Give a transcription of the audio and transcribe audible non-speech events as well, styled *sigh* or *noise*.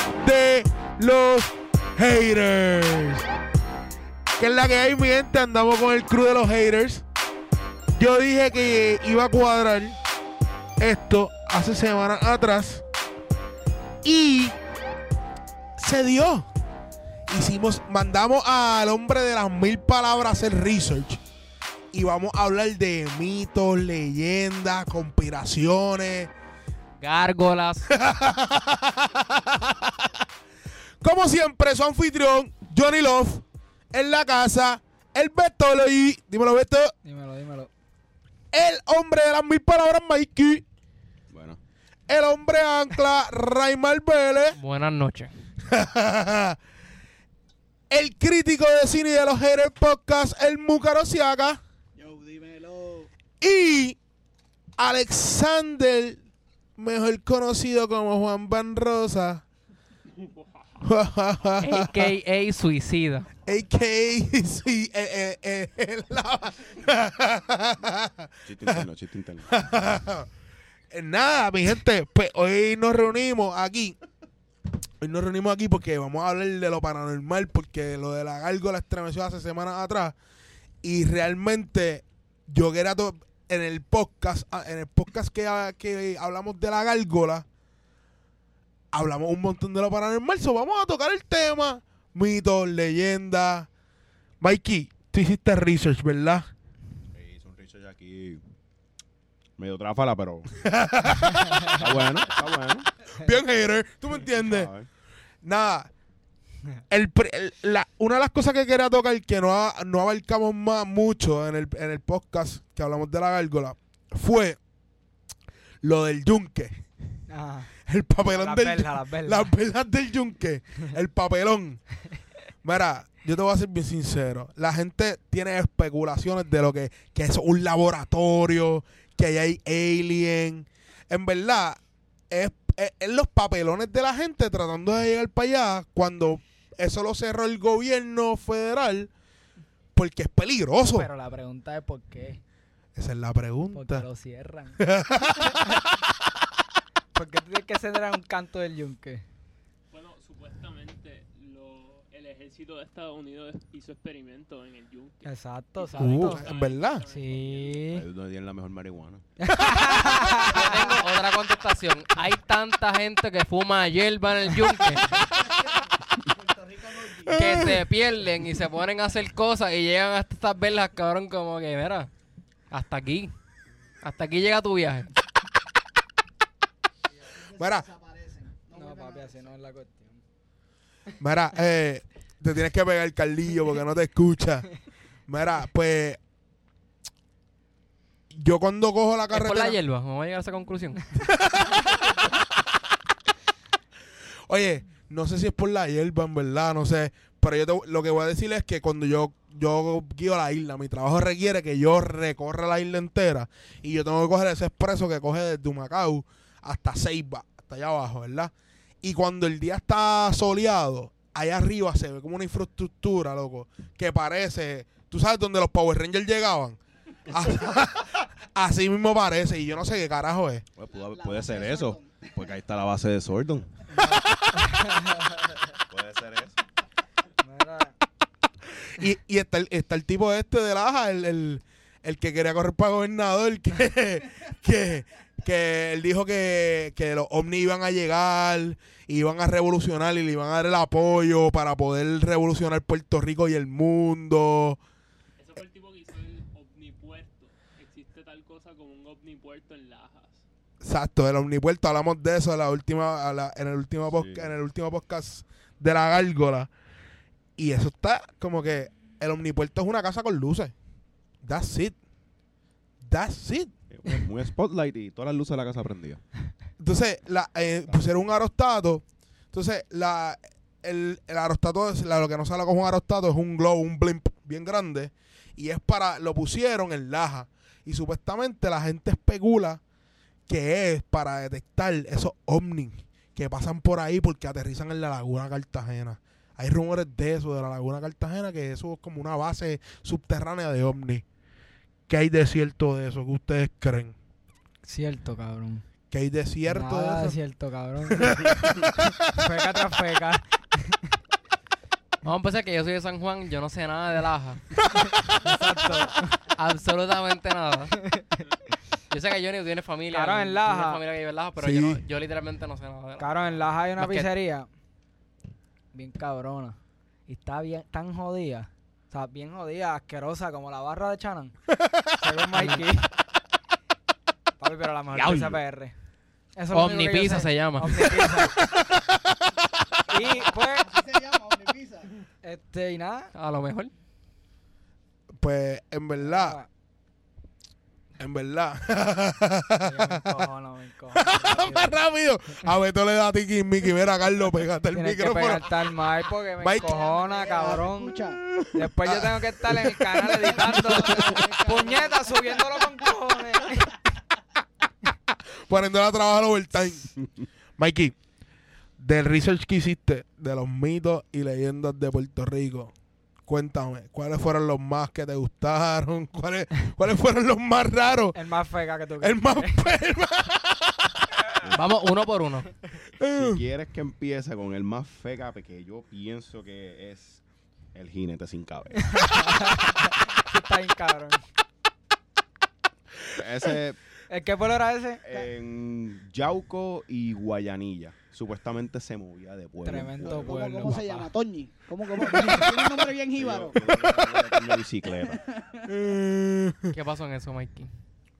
de los haters. ¿Qué es la que hay, mi gente? Andamos con el crew de los haters. Yo dije que iba a cuadrar esto hace semanas atrás. Y se dio. Hicimos, mandamos al hombre de las mil palabras a hacer research y vamos a hablar de mitos, leyendas, conspiraciones. Gárgolas. Como siempre, su anfitrión, Johnny Love, en la casa, el Beto y dímelo Beto, dímelo, dímelo. el hombre de las mil palabras, Mikey, Bueno, el hombre ancla, Raymar Vélez, Buenas noches. el crítico de cine de los Haters Podcast, el Múcaro Siaka. Y Alexander, mejor conocido como Juan Van Rosa. AKA suicida. A.K.A. sí, eh, eh, eh, *laughs* la- chiste interno, chiste *laughs* interno. Eh, Nada, mi gente, pues hoy nos reunimos aquí. Hoy nos reunimos aquí porque vamos a hablar de lo paranormal, porque lo de la gárgola estremeció hace semanas atrás. Y realmente, yo que era to- en el podcast, ah, en el podcast que, ah, que hablamos de la gárgola, hablamos un montón de lo paranormal. So, vamos a tocar el tema: mitos, leyendas. Mikey, tú hiciste research, ¿verdad? Sí, hizo un research aquí medio tráfala, pero está bueno, está bueno. Bien hater, ¿tú me entiendes? A ver. Nada. El pri- el- la- una de las cosas que quería tocar que no, a- no abarcamos más mucho en el, en el podcast que hablamos de la gárgola fue lo del yunque. El papelón Las del velas, yun- las velas. velas del yunque. El papelón. Mira, yo te voy a ser bien sincero. La gente tiene especulaciones de lo que, que es un laboratorio, que ahí hay alien. En verdad, es, es- es los papelones de la gente tratando de llegar para allá cuando eso lo cerró el gobierno federal porque es peligroso. Pero la pregunta es por qué. Esa es la ¿Por pregunta. qué *laughs* lo cierran? ¿Por qué tienes que cerrar un canto del yunque? Bueno, supuestamente lo- el ejército de Estados Unidos hizo experimentos en el yunque. Exacto, exacto. Uh, en verdad. Ahí Sí. es donde tienen la mejor marihuana. Yo tengo otra contestación. Hay tanta gente que fuma hierba en el yunque. que se pierden y se ponen a hacer cosas y llegan hasta estas velas, cabrón, como que, mira, hasta aquí. Hasta aquí llega tu viaje. Mira, No, papi, así no es la cuestión. Mira, eh, te tienes que pegar el caldillo porque no te escucha. Mira, pues. Yo cuando cojo la Es por la carretera. hierba, vamos a llegar a esa conclusión. Oye, no sé si es por la hierba, en verdad, no sé. Pero yo te- lo que voy a decir es que cuando yo, yo guío la isla, mi trabajo requiere que yo recorra la isla entera. Y yo tengo que coger ese expreso que coge desde Humacao hasta Ceiba, hasta allá abajo, ¿verdad? Y cuando el día está soleado, allá arriba se ve como una infraestructura, loco, que parece. ¿Tú sabes dónde los Power Rangers llegaban? Así, *laughs* así mismo parece. Y yo no sé qué carajo es. Pues, pudo haber- puede ser eso, porque ahí está la base de Sordon. puede ser eso. Mira, Y, y está, el, está el tipo este de Laja, el, el, el que quería correr para gobernador, que, *laughs* que, que él dijo que, que los ovnis iban a llegar, iban a revolucionar y le iban a dar el apoyo para poder revolucionar Puerto Rico y el mundo. Ese fue el tipo que hizo el omnipuerto. Existe tal cosa como un omnipuerto en Lajas. Exacto, del omnipuerto, hablamos de eso en, la última, a la- en, el, último podca- Sí. en el último podcast de la gárgola. Y eso está como que el omnipuerto es una casa con luces. That's it. That's it. Muy spotlight y todas las luces de la casa prendidas. Entonces, la, eh, pusieron un arostato Entonces, la, el, el arostato, es- la- lo que no sale como un arostato es un glow, un blimp bien grande. Y es para, lo pusieron en Laja. Y supuestamente la gente especula que es para detectar esos ovnis que pasan por ahí porque aterrizan en la laguna Cartagena. Hay rumores de eso, de la laguna Cartagena, que eso es como una base subterránea de ovnis. ¿Qué hay de cierto de eso? ¿Qué ustedes creen? Cierto, cabrón. ¿Qué hay de cierto Nada de eso? cierto, cabrón. *laughs* feca tras feca. Vamos a empezar que yo soy de San Juan, yo no sé nada de *laughs* Laja. Absolutamente nada. Yo sé que Johnny tiene familia. Claro, en tiene Laja. familia que vive en Laja, pero Sí. yo, no- yo literalmente no sé nada de Laja. Cabrón, en Laja hay una Más que- pizzería. Bien cabrona. Y está bien, tan jodida. O sea, bien jodida, asquerosa, como la barra de Chanan. *laughs* Según Mikey. Papi, pero la mejor pizza PR. Eso es lo único que yo Omnipizza sé. se llama. *laughs* Omnipizza. y pues, Así se llama, Omnipizza. este, y nada. A lo mejor. Pues en Ah. verdad, en verdad. Yo *laughs* me encojono, *laughs* me encojono. *laughs* Más rápido. A Beto le da a Tiki Miki. Mira, Carlos, pegate el Tienes que micrófono. pegarte al mic porque me Mike. encojona, cabrón. Escucha. Después yo tengo que estar en el canal editando. Puñeta, subiéndolo con cojones. Poniéndole a trabajar overtime. Mikey, del research que hiciste de los mitos y leyendas de Puerto Rico, cuéntame, ¿cuáles fueron los más que te gustaron? *laughs* ¿Cuáles, cuáles fueron los más raros? El más feca que tú El más *laughs* Vamos uno por uno. Si perro. quieres que empiece con el más feca, que yo pienso que es el jinete sin cabeza. Está bien, cabrón. Ese ¿El qué pueblo era ese? en Yauco y Guayanilla. Supuestamente se movía de pueblo. en Tremendo *laughs* ¿Cómo, pueblo. pueblo, cómo se papá. llama? Toñi. ¿Cómo, cómo? Tiene un *laughs* nombre bien jíbaro. Yo- yo- yo- yo- *laughs* bicicleta. Eh, ¿Qué pasó en eso, Mikey?